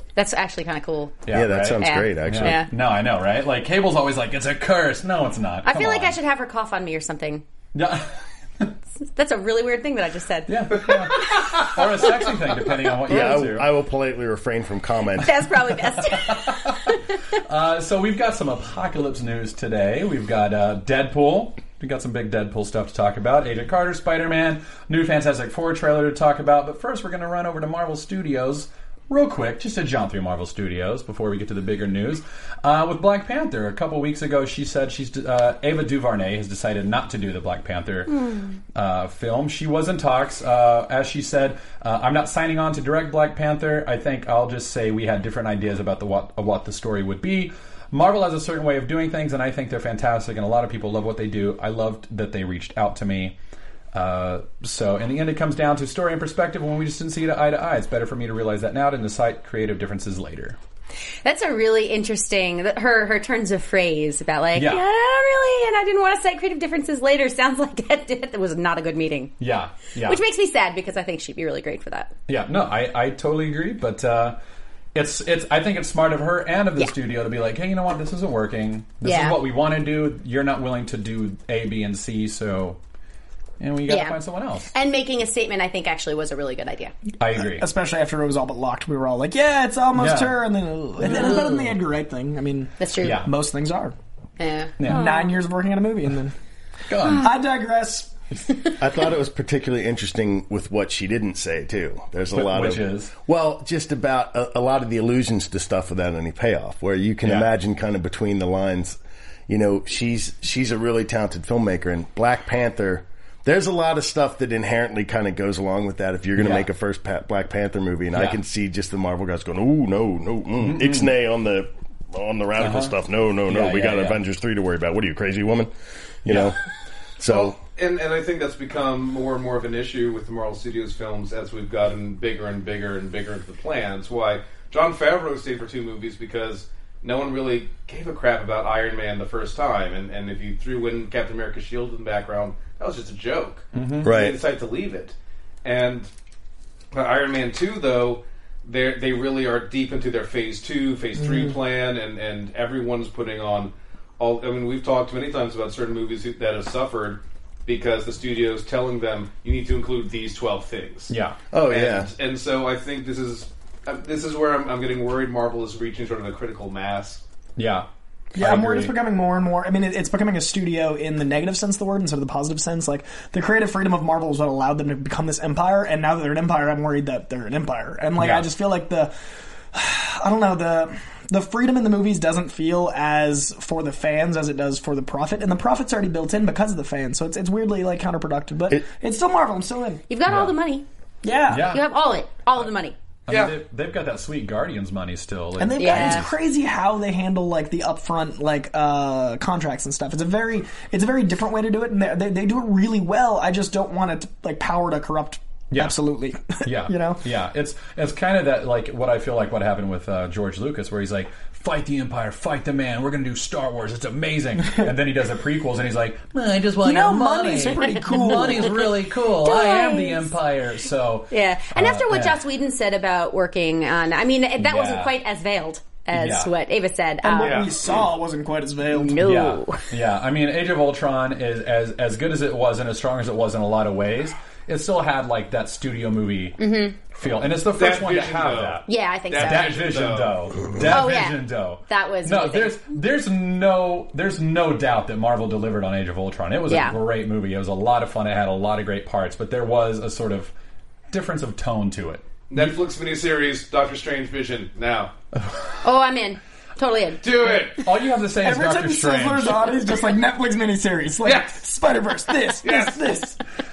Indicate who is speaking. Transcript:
Speaker 1: That's actually kind of cool.
Speaker 2: Yeah, that
Speaker 3: right?
Speaker 2: sounds
Speaker 1: Yeah.
Speaker 2: great, actually.
Speaker 1: Yeah.
Speaker 3: No, I know, right? Like Cable's always like, it's a curse. No, it's not.
Speaker 1: I
Speaker 3: Come
Speaker 1: feel like
Speaker 3: on.
Speaker 1: I should have her cough on me or something.
Speaker 3: Yeah.
Speaker 1: That's a really weird thing that I just said.
Speaker 3: yeah, yeah. or a sexy thing, depending on what you're
Speaker 2: Yeah, I,
Speaker 3: into.
Speaker 2: will- I will politely refrain from comment.
Speaker 1: That's probably best.
Speaker 3: Uh, so we've got some apocalypse news today. We've got uh, Deadpool. We've got some big Deadpool stuff to talk about. Agent Carter, Spider Man, new Fantastic Four trailer to talk about. But first, we're going to run over to Marvel Studios real quick, just to jaunt through Marvel Studios before we get to the bigger news. Uh, with Black Panther, a couple weeks ago, she said she's uh, Ava DuVernay has decided not to do the Black Panther uh, film. She was in talks, uh, as she said, uh, "I'm not signing on to direct Black Panther. I think I'll just say we had different ideas about the what, of what the story would be." Marvel has a certain way of doing things, and I think they're fantastic, and a lot of people love what they do. I loved that they reached out to me. Uh, so in the end, it comes down to story and perspective. When we just didn't see it eye to eye, it's better for me to realize that now than to cite creative differences later.
Speaker 1: That's a really interesting that her her turns of phrase about like
Speaker 3: Yeah.
Speaker 1: yeah, really, and I didn't want to say creative differences later. Sounds like that, that was not a good meeting.
Speaker 3: Yeah, yeah.
Speaker 1: Which makes me sad because I think she'd be really great for that.
Speaker 3: Yeah, no, I, I totally agree, but uh, it's it's I think it's smart of her and of the
Speaker 1: Yeah.
Speaker 3: studio to be like, hey, you know what, this isn't working. This
Speaker 1: Yeah.
Speaker 3: is what we want to do. You're not willing to do A, B, and C, so and we got to
Speaker 1: Yeah.
Speaker 3: find someone else.
Speaker 1: And making a statement, I think, actually was a really good idea.
Speaker 3: I agree.
Speaker 4: Especially after it was all but locked, we were all like, "Yeah, it's almost
Speaker 3: Yeah.
Speaker 4: her," and then, ugh. and then, but then they had the right thing. I mean,
Speaker 1: That's true.
Speaker 3: Yeah.
Speaker 4: most things are
Speaker 1: Yeah.
Speaker 4: nine years of working on a movie, and then
Speaker 3: Gone.
Speaker 4: I digress.
Speaker 2: I thought it was particularly interesting with what she didn't say too. There's a
Speaker 3: Wh-
Speaker 2: lot
Speaker 3: which
Speaker 2: of
Speaker 3: is?
Speaker 2: well, just about a, a lot of the allusions to stuff without any payoff, where you can
Speaker 3: Yeah.
Speaker 2: imagine kind of between the lines. You know, she's she's a really talented filmmaker, and Black Panther. There's a lot of stuff that inherently kind of goes along with that. If you're going to
Speaker 3: Yeah.
Speaker 2: make a first pa- Black Panther movie, and I
Speaker 3: Yeah.
Speaker 2: can see just the Marvel guys going, "Oh no, no, mm, ixnay on the on the radical stuff. No, no, no,
Speaker 3: Uh-huh. Yeah,
Speaker 2: we
Speaker 3: yeah,
Speaker 2: got
Speaker 3: yeah.
Speaker 2: Avengers three to worry about. What are you crazy woman? You know." So
Speaker 5: And, and I think that's become more and more of an issue with the Marvel Studios films as we've gotten bigger and bigger and bigger into the plans. Why John Favreau stayed for two movies because no one really gave a crap about Iron Man the first time, and, and if you threw in Captain America's shield in the background, that was just a joke. They
Speaker 2: right,
Speaker 5: decided to leave it, and uh, Iron Man two though. They they really are deep into their phase two, phase three
Speaker 2: Mm-hmm.
Speaker 5: plan, and and everyone's putting on all. I mean, we've talked many times about certain movies who- that have suffered because the studio's telling them you need to include these twelve things.
Speaker 3: Yeah.
Speaker 2: oh
Speaker 5: and,
Speaker 2: yeah,
Speaker 5: and so I think this is uh, this is where I'm, I'm getting worried. Marvel is reaching sort of a critical mass.
Speaker 3: Yeah.
Speaker 4: Yeah,
Speaker 3: I
Speaker 4: I'm worried
Speaker 3: agree.
Speaker 4: it's becoming more and more. I mean, it, it's becoming a studio in the negative sense of the word instead of the positive sense. Like the creative freedom of Marvel is what allowed them to become this empire, and now that they're an empire, I'm worried that they're an empire. And like,
Speaker 3: Yeah.
Speaker 4: I just feel like the, I don't know the. The freedom in the movies doesn't feel as for the fans as it does for the profit, and the profit's already built in because of the fans, so it's it's weirdly like counterproductive. But
Speaker 2: It-
Speaker 4: it's still Marvel. I'm still in.
Speaker 1: You've got all the money.
Speaker 4: Yeah,
Speaker 3: Yeah.
Speaker 1: You have all it. All of the money.
Speaker 3: I mean,
Speaker 5: Yeah.
Speaker 3: they've, they've got that sweet Guardians money still. Like,
Speaker 4: And they've got
Speaker 1: Yeah.
Speaker 4: it's crazy how they handle like the upfront like uh, contracts and stuff. It's a very it's a very different way to do it, and they they, they do it really well. I just don't want it to, like power to corrupt.
Speaker 3: Yeah.
Speaker 4: Absolutely.
Speaker 3: Yeah,
Speaker 4: you know.
Speaker 3: yeah. It's it's kind of that like what I feel like what happened with uh, George Lucas, where he's like, "Fight the Empire, fight the man. We're gonna do Star Wars. It's amazing." and then he does the prequels, and he's like, "I just want
Speaker 4: You know,
Speaker 3: your money.
Speaker 4: money's pretty cool."
Speaker 3: money's really cool. I am the
Speaker 1: Guys.
Speaker 3: Empire." So
Speaker 1: Yeah. And after what
Speaker 3: yeah.
Speaker 1: Joss Whedon said about working on, I mean, that wasn't
Speaker 3: Yeah.
Speaker 1: quite as veiled as
Speaker 3: Yeah.
Speaker 1: what Ava said.
Speaker 4: And
Speaker 1: Um,
Speaker 4: what we saw wasn't quite as veiled.
Speaker 1: No.
Speaker 3: Yeah, yeah. I mean, Age of Ultron is as as good as it was and as strong as it was in a lot of ways. It still had like that studio movie
Speaker 4: Mm-hmm.
Speaker 3: feel, and it's the first
Speaker 5: That
Speaker 3: one to
Speaker 5: vision,
Speaker 3: have
Speaker 5: though.
Speaker 3: that.
Speaker 1: Yeah, I think
Speaker 5: That-
Speaker 1: so.
Speaker 3: That
Speaker 5: Vision,
Speaker 3: vision,
Speaker 5: though.
Speaker 3: though. That
Speaker 1: Oh, yeah.
Speaker 3: vision, though.
Speaker 1: That was
Speaker 3: no.
Speaker 1: amazing.
Speaker 3: There's there's no there's no doubt that Marvel delivered on Age of Ultron. It was
Speaker 1: Yeah.
Speaker 3: a great movie. It was a lot of fun. It had a lot of great parts, but there was a sort of difference of tone to it.
Speaker 5: Netflix miniseries Doctor Strange Vision now.
Speaker 1: Oh, I'm in. Totally in.
Speaker 5: Do it.
Speaker 3: All you have to say is
Speaker 4: Every time
Speaker 3: Doctor
Speaker 4: Sizzler's
Speaker 3: Strange.
Speaker 4: on, he's just like Netflix miniseries, like
Speaker 5: Yes.
Speaker 4: Spider Verse, this,
Speaker 5: Yes.
Speaker 4: this, this.